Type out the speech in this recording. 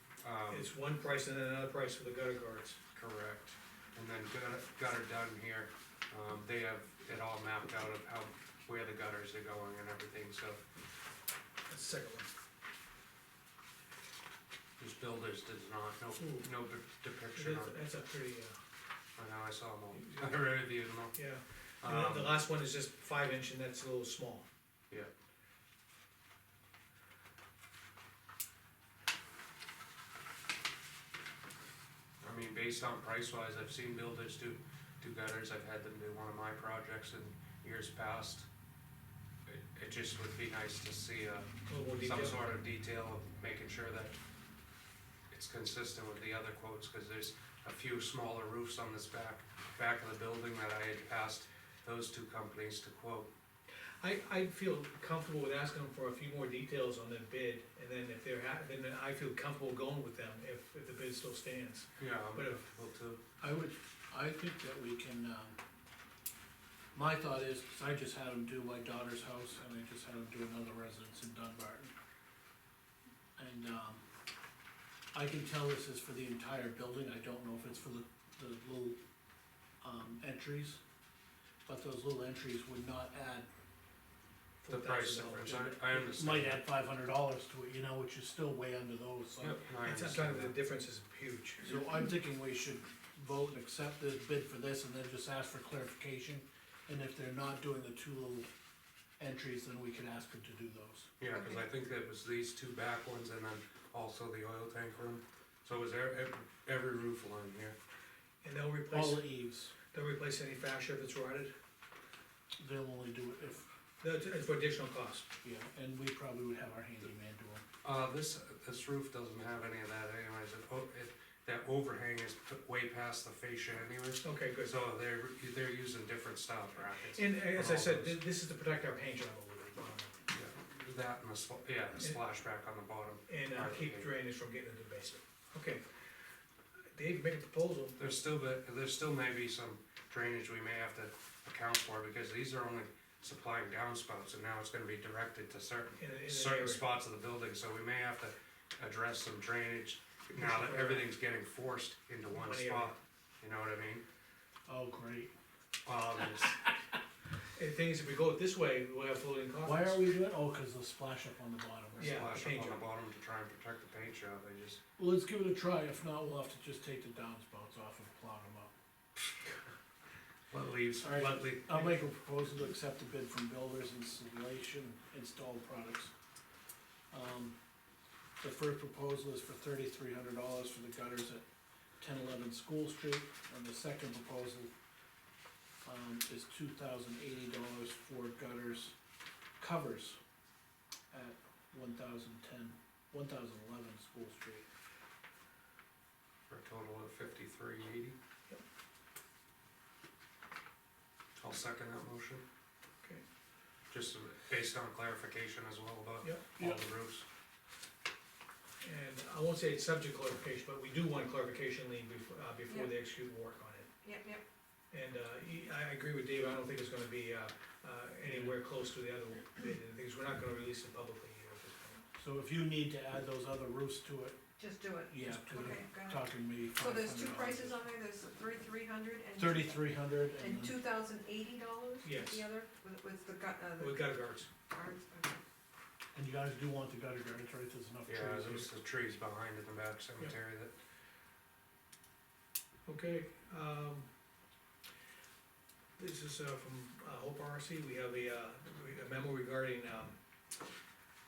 um, it's one price and then another price for the gutter guards. correct. And then gutter, gutter done here, um, they have it all mapped out of how, where the gutters are going and everything, so That's the second one. these builders did not, no, Ooh. no de- depiction on, That's, that's a pretty, uh, I know, I saw them all, I reviewed them all. yeah. And then the Um, last one is just five inch and that's a little small. yeah. I mean, based on price wise, I've seen builders do, do gutters, I've had them do one of my projects in years past. It, it just would be nice to see a, A little more some detail. sort of detail of making sure that it's consistent with the other quotes, cause there's a few smaller roofs on this back, back of the building that I had asked those two companies to quote. I, I'd feel comfortable with asking them for a few more details on the bid, and then if they're ha- then I feel comfortable going with them if, if the bid still stands. Yeah, I'm But if- comfortable too. I would, I think that we can, um, my thought is, 'cause I just had them do my daughter's house, and I just had them do another residence in Dunbarton. And, um, I can tell this is for the entire building, I don't know if it's for the, the little, um, entries. But those little entries would not add, The price difference, I, I understand. might add five hundred dollars to it, you know, which is still way under those, so. Yep, I That's, I'm understand talking, the that. difference is huge. So I'm thinking we should vote and accept the bid for this and then just ask for clarification. And if they're not doing the two little entries, then we can ask them to do those. Yeah, cause I think that was these two back ones and then also the oil tank room. So it was every, every roof line here. And they'll All replace, the eaves, they'll replace any fascia that's rotted, they'll only do it if, that's, it's for additional cost. yeah, and we probably would have our handyman do them. Uh, this, this roof doesn't have any of that anyways, it, o- it, that overhang is p- way past the fascia anyways. Okay, good. So they're, they're using different style brackets. And uh, as I said, thi- this is to protect our paint job a little Yeah, That and the spl- yeah, the splashback on the bottom. bit, and uh, keep drainage from getting into the basement. Okay. Dave, make a proposal. There's still, but there's still maybe some drainage we may have to account for, because these are only supplying downspouts, and now it's gonna be directed to certain, in a- in an certain area. spots of the building, so we may have to address some drainage, now that everything's getting forced into one One area. spot, you know what I mean? Oh, great. Um, it's- And The thing is, if we go this way, we'll have floating Why are costs. we doing, oh, cause the splash up on the bottom. there's Yeah, splash up paint on the job. bottom to try and protect the paint job, they just, Well, let's give it a try. If not, we'll have to just take the downspouts off and plow them up. let leaves, All right. let le- I'll make a proposal to accept a bid from Builders Installation Installed Products. Um, The first proposal is for thirty-three hundred dollars for the gutters at ten eleven School Street, and the second proposal um, is two thousand eighty dollars for gutters covers at one thousand ten, one thousand eleven School Street. for a total of fifty-three eighty. Yep. I'll second that motion. Okay. Just based on clarification as well about Yep. all the roofs. And I won't say it's subject clarification, but we do want clarification lien before, uh, before they execute work on it. Yep, yep, And, uh, he- I agree with Dave, I don't think it's gonna be, uh, uh, anywhere close to the other, the things, we're not gonna release it publicly here at this point. So if you need to add those other roofs to it, just do it. yeah, Just- 'cause Okay, we're got it. talking maybe So five hundred there's two prices on there, there's thirty-three hundred and. Thirty-three hundred and And then- two thousand eighty dollars? Yes. The other, with, with the gut, uh, We the got guards, cards, okay. And you guys do want the gutter guards, right, there's enough Yeah, trees there's the trees behind in the back cemetery that, okay, um, this is, uh, from, uh, Hope RC, we have a, uh, re- a memo regarding, um,